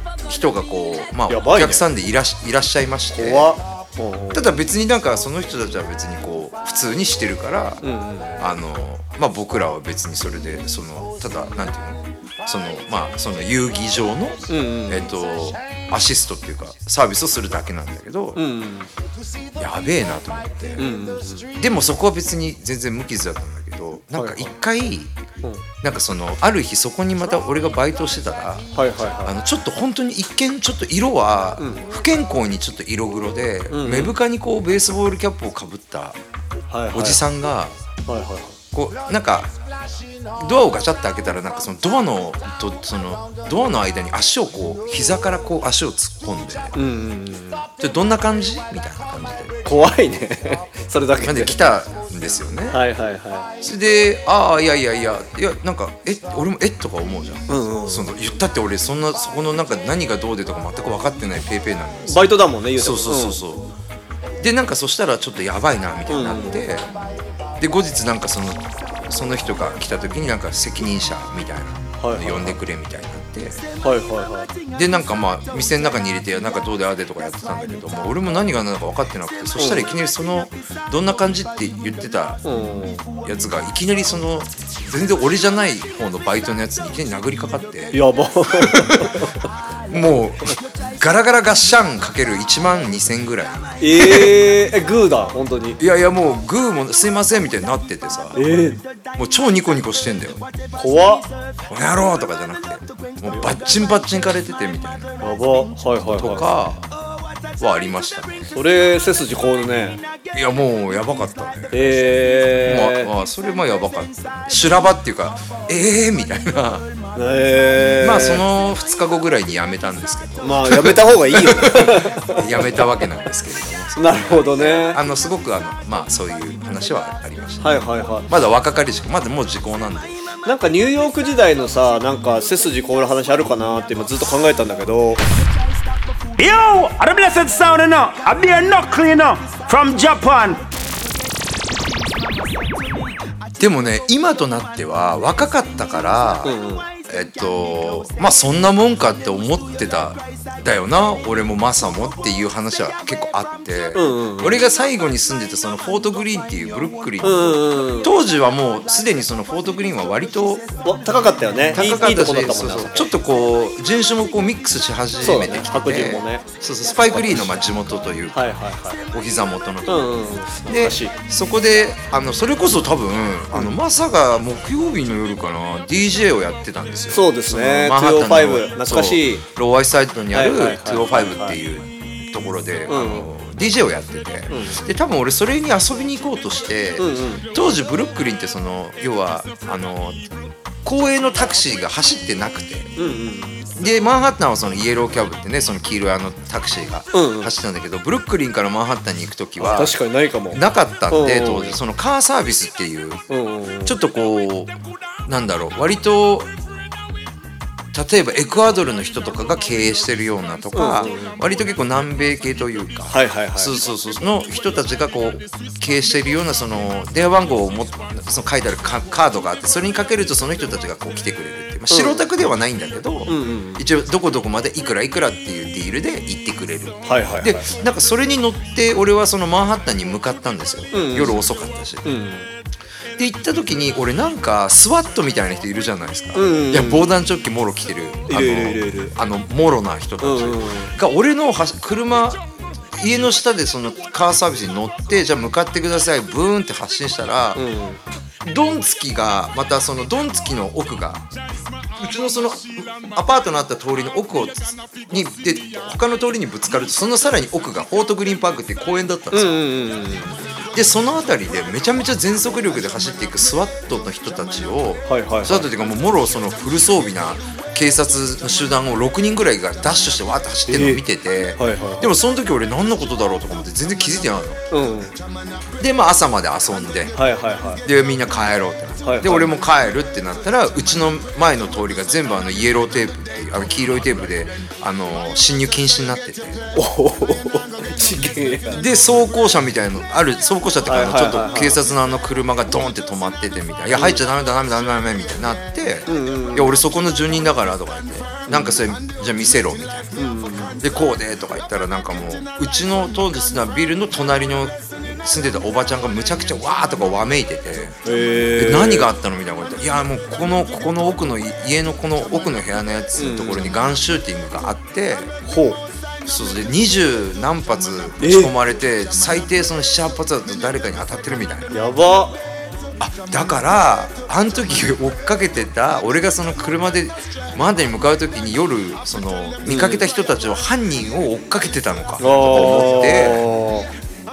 人がこう、まあやばいねお客さんでいらしいらっしゃいまして。怖っうんただ別になんかその人たちは別にこう普通にしてるから、あのまあ僕らは別にそれでそのただなんていうのそのまあその遊技場の、んえっとアシストっていうかサービスをするだけなんだけど、うんやべえなと思って、うんうんでもそこは別に全然無傷だったんだけどなんか一回、なんかそのある日そこにまた俺がバイトしてたら。はいはいはあのちょっと本当に一見ちょっと色は不健康にちょっと色黒で、目深にこうベースボールキャップをかぶったいはいはいおじさんがはいはいはいこうなんかドアをガチャって開けたらなんかそのドアのとそのドアの間に足をこう膝からこう足を突っ込んでうんうんうんでどんな感じみたいな感じで。怖いねそれだけなんで来たんですよね、 はいはいはそれで「ああいやいやいやいやなんかえ俺もえっ?」とか思うじゃん,、その言ったって俺そんなそこのなんか何がどうでとか全く分かってないペイペイなのにいバイトだもんね言うてそもうそうそうそう、でなんかそしたらちょっとやばいなみたいになって、で後日なんかそのその人が来た時になんか責任者みたいはいはいな呼んでくれみたいになってうんはいはいはいでなんかまあ店の中に入れてなんかどうでああでとかやってたんだけどもう俺も何が何だか分かってなくてそしたらいきなりそのどんな感じって言ってたうやつがいきなりその全然俺じゃない方のバイトのやつにいきなり殴りかかってんやばもうガラガラガッシャンかける1万2000ぐらい。 えー、えグーだ本当にいやいやもうグーもすいませんみたいになっててさえもう超ニコニコしてんだよ怖っ「おやろう」とかじゃなくてもうバッチンバッチンかれててみたいなやばはいはいとはかはありましたねいそれ背筋凍るねいやもうやばかったねえーまあ、それもやばかった修羅場っていうかええー、みたいなえー、まあその2日後ぐらいにやめたんですけどまあやめた方がいいよ やめたわけなんですけれどもなるほどねあのすごくあのまあそういう話はありました、はいはいはまだ若かりしくまだもう時効なんでいなんかニューヨーク時代のさなんか背筋凍る話あるかなって今ずっと考えたんだけど Yo, I the blessed sound you know. I be a knuckle you know, from Japan. でもね今となっては若かったから、えっとまあそんなもんかって思ってただよな俺もマサもっていう話は結構あって、俺が最後に住んでたそのフォートグリーンっていうブルックリン、当時はもうすでにそのフォートグリーンは割とわ高かったよねいい高かいっいとたこしだったもそんうねそうちょっとこう人種もこうミックスし始めてきそうだて、ね白人もねそうそうスパイク・リーのまあ地元というか、はいはいはいお膝元のとこうんうんうん懐でかしいそこであのそれこそ多分あのマサが木曜日の夜かな DJ をやってたんですよそうですねそのマンハッタンの205懐かしいそうローアイサイドにあるはいはいはいはい205っていうところんで、あの DJ をやってて、で多分俺それに遊びに行こうとして、当時ブルックリンってその要はあの公営のタクシーが走ってなくて、でマンハッタンはそのイエローキャブってねその黄色いあのタクシーがうんうん走ってたんだけど、ブルックリンからマンハッタンに行く時は確かにないかもなかったんでうんうん当時そのカーサービスっていううんうんうんちょっとこうなんだろう割と例えばエクアドルの人とかが経営してるようなとか割と結構南米系というかはいはいはいそうそうそうの人たちがこう経営しているようなその電話番号をもその書いてあるカカードがあってそれにかけるとその人たちがこう来てくれるっていう、まあ、白タクではないんだけど、一応どこどこまでいくらいくらっていうディールで行ってくれる、はいはいはいでなんかそれに乗って俺はそのマンハッタンに向かったんですよ、夜遅かったし、でで行った時に俺なんかスワットみたいな人いるじゃないですか、いや防弾チョッキもろ着てるあのいるいるいるいるあのもろな人たちが俺のはし車家の下でそのカーサービスに乗ってじゃあ向かってくださいブーンって発進したら、ドンツキがまたそのドンツキの奥がうちのそのアパートのあった通りの奥をにで他の通りにぶつかるとそのさらに奥がフォートグリーンパークっていう公園だったんですよ、でその辺りでめちゃめちゃ全速力で走っていくスワットの人たちを、はいはいはいスワットっていうかもうもろそのフル装備な警察の集団を6人ぐらいがダッシュしてわーって走ってるのを見てて、はいはいでもその時俺何のことだろうとか思って全然気づいてないのうんでまあ朝まで遊んではいはいはいでみんな帰ろうってなって、はいはいで俺も帰るってなったらうちの前の通りが全部あのイエローテープっていうあの黄色いテープであの侵入禁止になってておお事件やで走行車みたいのある走行車っていうかあのはいちはょいはいはっいと警察のあの車がドーンって止まっててみたいな「いや入っちゃダメだダメだダメだダメだ」みたいになって「いや俺そこの住人だから」とか言って「なんかそれじゃあ見せろ」みたいな「でこうで」とか言ったらなんかもううちの当時のビルの隣の住んでたおばちゃんがむちゃくちゃわーとかわめいてて。え何があったのみたいなこと言っていやもうここのここの奥のい家のこの奥の部屋のやつのところにガンシューティングがあって、ほうそうそうで20何発打ち込まれて最低その78発だと誰かに当たってるみたいなやばだからあの時追っかけてた俺がその車でマンデに向かう時に夜その見かけた人たちを犯人を追っかけてたのかとか思って